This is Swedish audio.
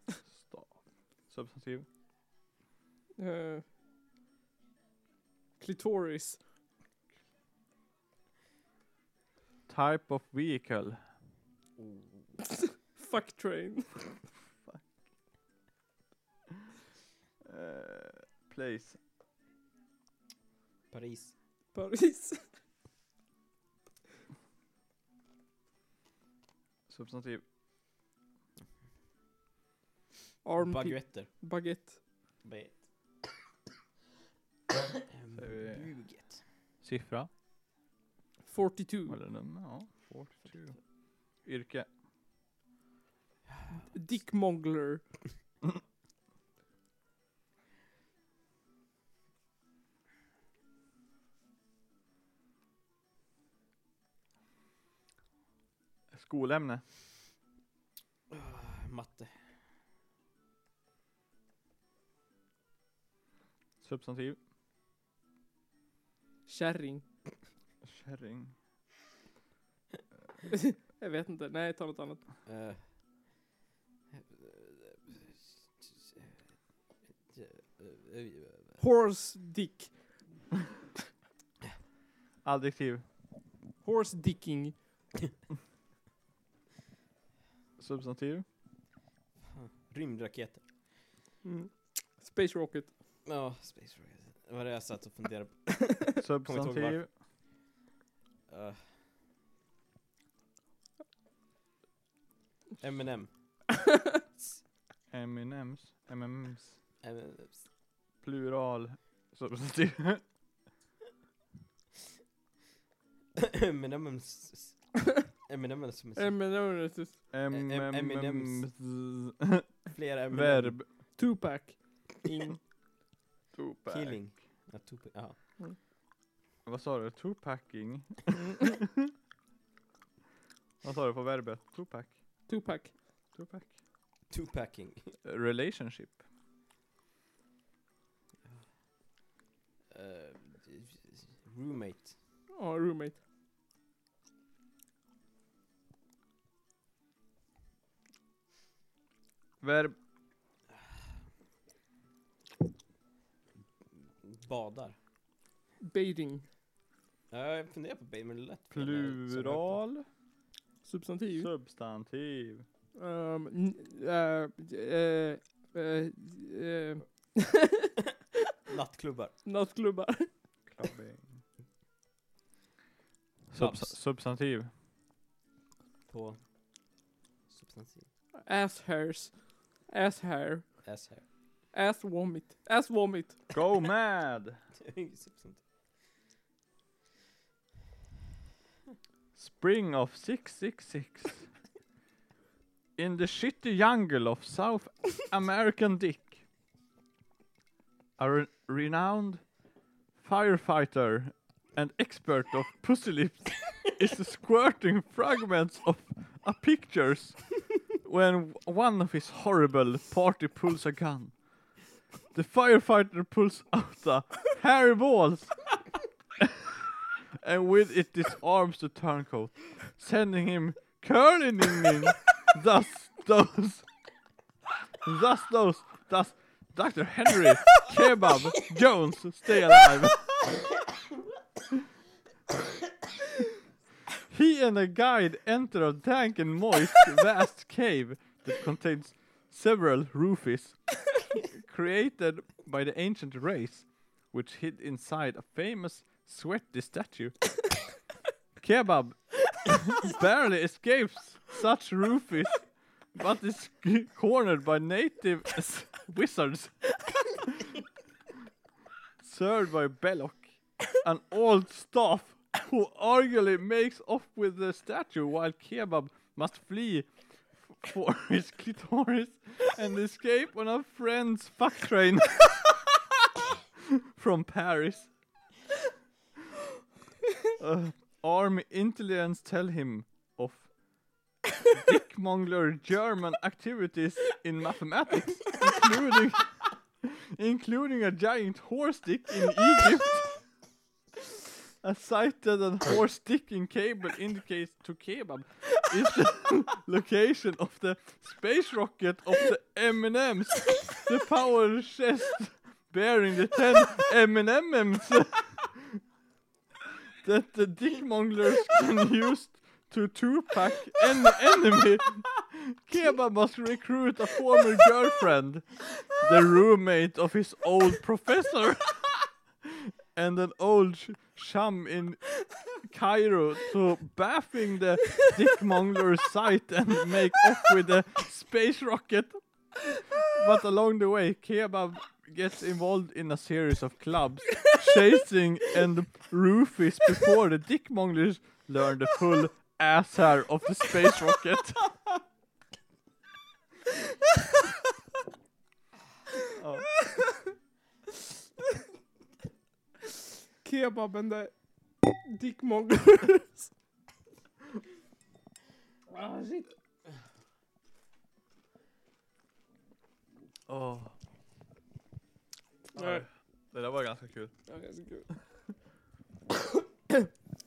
Stav. Substantiv. Eh, clitoris. Type of vehicle. Fuck train. Eh, place. Paris. Paris. Substantiv. Armpit. Baguetter. Baguette. Baguette. Säger vi- Buget. Siffra. 42. Eller nummer, ja. 42. Yrke. Dickmongler. Skolämne. Ah, Matte. Substantiv. Kärring. Kärring. Jag vet inte. Nej, ta något annat. Eh. eh, Horse dick. Adjektiv. Horse dicking. Substantiv. Rymdraketer. Mm. Space rocket. Ja, Space Rocket. Det var det jag satt och funderade på. Substantiv. Eh. M&M. Eminems. MMs. M&M's. Plural. Substantiv. M&M's. M&M's. Eh, musik. Eminem. MMs. Eminems. Flera M&M. Verb. Tupac. In. Tupac. Killing. Ja, Tupac. Ja. Vad sa du? Tupacking? Vad sa du på verbet? Tupac? Tupac. Tupac? Tupacking. Relationship? Eh, roommate. Ja, roommate. Verb? Badar. Bathing. Ja, jag funderar på baby, men det lät fel när jag sa det högt Plural? Typ. Substantiv. Substantiv? Um, n- eh, eh, eh, eh, då. Nattklubbar. nattklubbar. Clubbing. Subs Babs. substantiv? På substantiv. Ass hairs. Ass hair. Ass hair. Ass vomit. Ass vomit. Go mad! Det är inget substantiv. Spring of 666. In the shitty jungle of South American Dick. A re- renowned firefighter and expert of pussy lips is squirting fragments of a pictures when one of his horrible party pulls a gun. The firefighter pulls out a hairy balls and with it disarms the turncoat, sending him curling thus those thus those thus Dr. Henry Kebab Jones stay alive. he and a guide enter a dank and moist vast cave that contains several roofies created by the ancient race which hid inside a famous sweaty statue. Kebab barely escapes such roofies, but is c- cornered by native s- wizards. Served by Belloc, an old staff who arguably makes off with the statue while Kebab must flee f- for his clitoris and escape on a friend's fuck train from Paris. Uh, army intelligence tell him of dickmongler German activities in mathematics, including including a giant horse dick in Egypt. A sighted and horse sticking cable indicates to kebab is the location of the space rocket of the M&Ms, the power chest bearing the ten M&Ms that the dickmonglers can use to two-pack an enemy. Kebab must recruit a former girlfriend, the roommate of his old professor, and an old sh- sham in Cairo to baffing the dickmongler sight and make off with the space rocket. But along the way, Kebab gets involved in a series of clubs, chasing and roofies before the dickmonglers learn the full ass hair of the space rocket. Ja. Kebaben där. Dick Mongrels. Ah, shit. Åh. Nej. Det där var ganska kul. Ja, det är så kul.